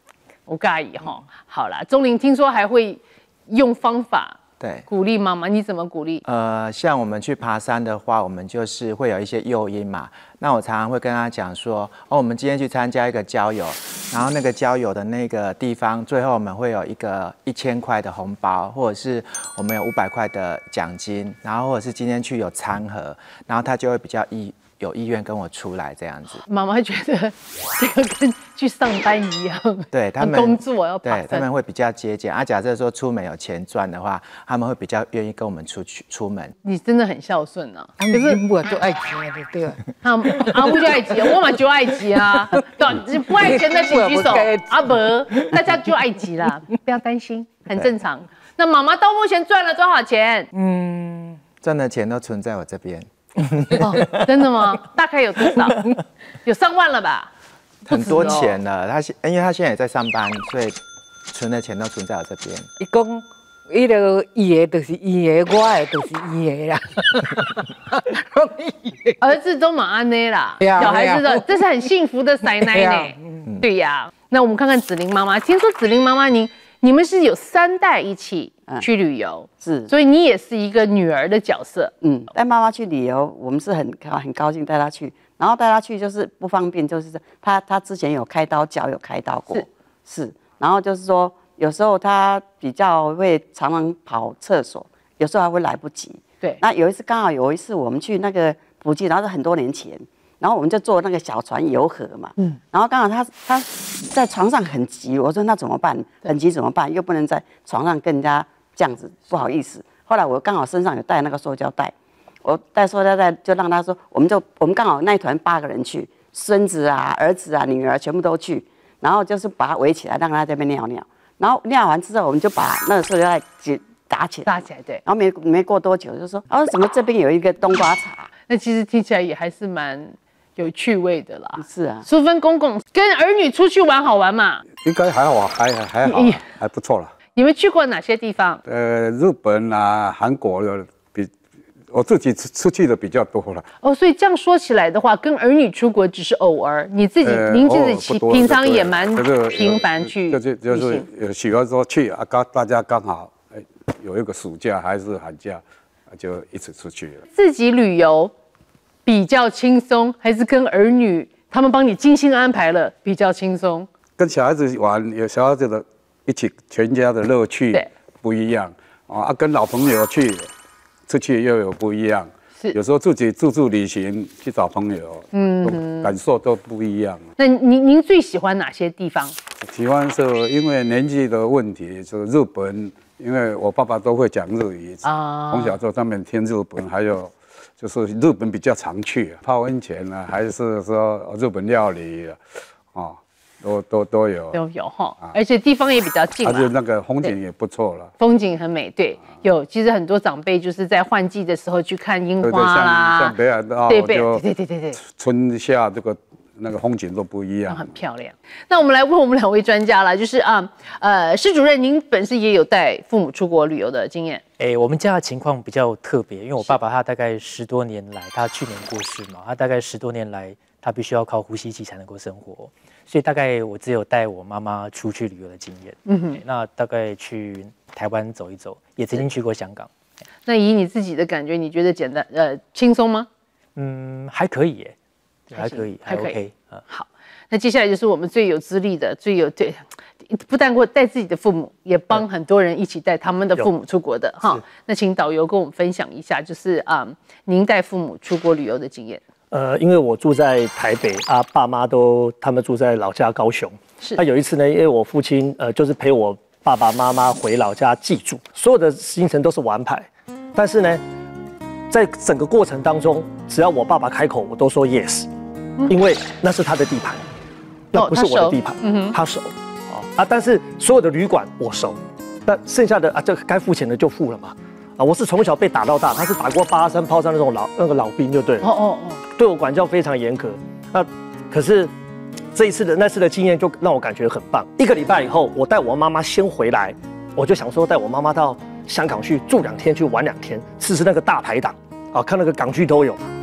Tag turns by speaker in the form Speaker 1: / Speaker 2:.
Speaker 1: 我介意哈。好啦，钟玲听说还会用方法。
Speaker 2: 对，
Speaker 1: 鼓励妈妈，你怎么鼓励？
Speaker 2: 呃，像我们去爬山的话，我们就是会有一些诱因嘛。那我常常会跟他讲说，哦，我们今天去参加一个郊游，然后那个郊游的那个地方，最后我们会有一个一千块的红包，或者是我们有五百块的奖金，然后或者是今天去有餐盒，然后他就会比较意。有意愿跟我出来这样子，
Speaker 1: 妈妈觉得这个跟去上班一样，
Speaker 2: 对他们
Speaker 1: 工作要
Speaker 2: 对他们会比较节俭啊。假设说出门有钱赚的话，他们会比较愿意跟我们出去出门。
Speaker 1: 你真的很孝顺啊，
Speaker 3: 可是我就爱钱的对吧？
Speaker 1: 啊，阿母就爱钱，我嘛就爱钱啊。对，不爱钱的请举手。阿伯，大家就爱钱啦，不要担心，很正常。那妈妈到目前赚了多少钱？
Speaker 2: 嗯，赚的钱都存在我这边。
Speaker 1: 哦，真的吗？大概有多少？有上万了吧？
Speaker 2: 很多钱了。他现，因为他现在也在上班，所以存的钱都存在我这边。
Speaker 3: 一共伊个伊的就是伊的，我的就是伊的啦。
Speaker 1: 儿子都马安内啦，小孩子的这是很幸福的奶奶呢。对呀，那我们看看子玲妈妈，听说子玲妈妈您你们是有三代一起去旅游，
Speaker 4: 是，
Speaker 1: 所以你也是一个女儿的角色。
Speaker 4: 嗯，带妈妈去旅游，我们是很高很高兴带她去，然后带她去就是不方便，就是她她之前有开刀，脚有开刀过，
Speaker 1: 是。
Speaker 4: 是，然后就是说有时候她比较会常常跑厕所，有时候还会来不及。
Speaker 1: 对，
Speaker 4: 那有一次刚好有一次我们去那个普吉，然后是很多年前，然后我们就坐那个小船游河嘛，嗯，然后刚好他他在床上很急，我说那怎么办？很急怎么办？又不能在床上跟人家这样子，不好意思。后来我刚好身上有带那个塑胶袋，我带塑胶袋就让他说，我们就我们刚好那一团八个人去，孙子啊、儿子啊、女儿全部都去，然后就是把他围起来，让他在那边尿尿，然后尿完之后，我们就把那个塑胶袋解打起来。
Speaker 1: 打起来对，
Speaker 4: 然后没没过多久就说，哦，怎么这边有一个冬瓜茶？
Speaker 1: 那其实听起来也还是蛮有趣味的啦。
Speaker 4: 是啊，
Speaker 1: 淑芬公公跟儿女出去玩好玩嘛？
Speaker 5: 应该还好，还还还好，还不错了。
Speaker 1: 你们去过哪些地方？
Speaker 5: 呃，日本啊、韩国的比我自己出出去的比较多了。
Speaker 1: 哦，所以这样说起来的话，跟儿女出国只是偶尔，你自己、
Speaker 5: 呃
Speaker 1: 您自己平常也蛮频繁去
Speaker 5: 就就就是有喜欢说去啊，刚大家刚好哎有一个暑假还是寒假，啊就一起出去了。
Speaker 1: 自己旅游比较轻松，还是跟儿女他们帮你精心安排了比较轻松？
Speaker 5: 跟小孩子玩，有小孩子的一起全家的乐趣不一样啊，啊跟老朋友去出去又有不一样。
Speaker 1: 是
Speaker 5: 有时候自己自助旅行去找朋友，嗯，感受都不一样。
Speaker 1: 那您您最喜欢哪些地方？
Speaker 5: 喜欢是因为年纪的问题，就是日本，因为我爸爸都会讲日语
Speaker 1: 啊
Speaker 5: 从小就上面听日本，还有就是日本比较常去泡温泉啊，还是说日本料理啊，哦，都都都有，
Speaker 1: 都有哈，而且地方也比较近嘛，
Speaker 5: 而且那个风景也不错了。
Speaker 1: 风景很美。对，有其实很多长辈就是在换季的时候去看樱
Speaker 5: 对对，
Speaker 1: 花
Speaker 5: 像
Speaker 1: 啦
Speaker 5: 像，北海道
Speaker 1: 对对对对对对，
Speaker 5: 春夏这个那个风景都不一样
Speaker 1: 很。漂亮。那我们来问我们两位专家了，就是啊，呃，施主任，您本身也有带父母出国旅游的经验，
Speaker 6: 诶，我们家的情况比较特别，因为我爸爸他大概十多年来，他去年过世嘛，他大概十多年来，他必须要靠呼吸机才能够生活，所以大概我只有带我妈妈出去旅游的经验。嗯哼，那大概去台湾走一走，也曾经去过香港，
Speaker 1: 那以你自己的感觉，你觉得简单呃轻松吗？
Speaker 6: 嗯，还可以耶，对还可以，还
Speaker 1: 还可以
Speaker 6: OK 啊。
Speaker 1: 好，那接下来就是我们最有资历的、最有对，不但过带自己的父母，也帮很多人一起带他们的父母出国的哈。那请导游跟我们分享一下，就是啊、您带父母出国旅游的经验。
Speaker 7: 呃，因为我住在台北啊，爸妈都他们住在老家高雄。
Speaker 1: 是
Speaker 7: 那有一次呢，因为我父亲呃就是陪我爸爸妈妈回老家寄住，所有的行程都是玩牌，但是呢，在整个过程当中，只要我爸爸开口，我都说 yes，、因为那是他的地盘，那不是我的地盘，他熟，哦啊，但是所有的旅馆我熟，那剩下的啊，这个该付钱的就付了嘛。啊，我是从小被打到大，他是打过八三炮战那种老那个老兵，就对了。
Speaker 1: 哦哦哦，
Speaker 7: 对我管教非常严格。那可是这一次的那次的经验就让我感觉很棒。一个礼拜以后，我带我妈妈先回来，我就想说带我妈妈到香港去住两天，去玩两天，试试那个大排档啊，看那个港剧都有。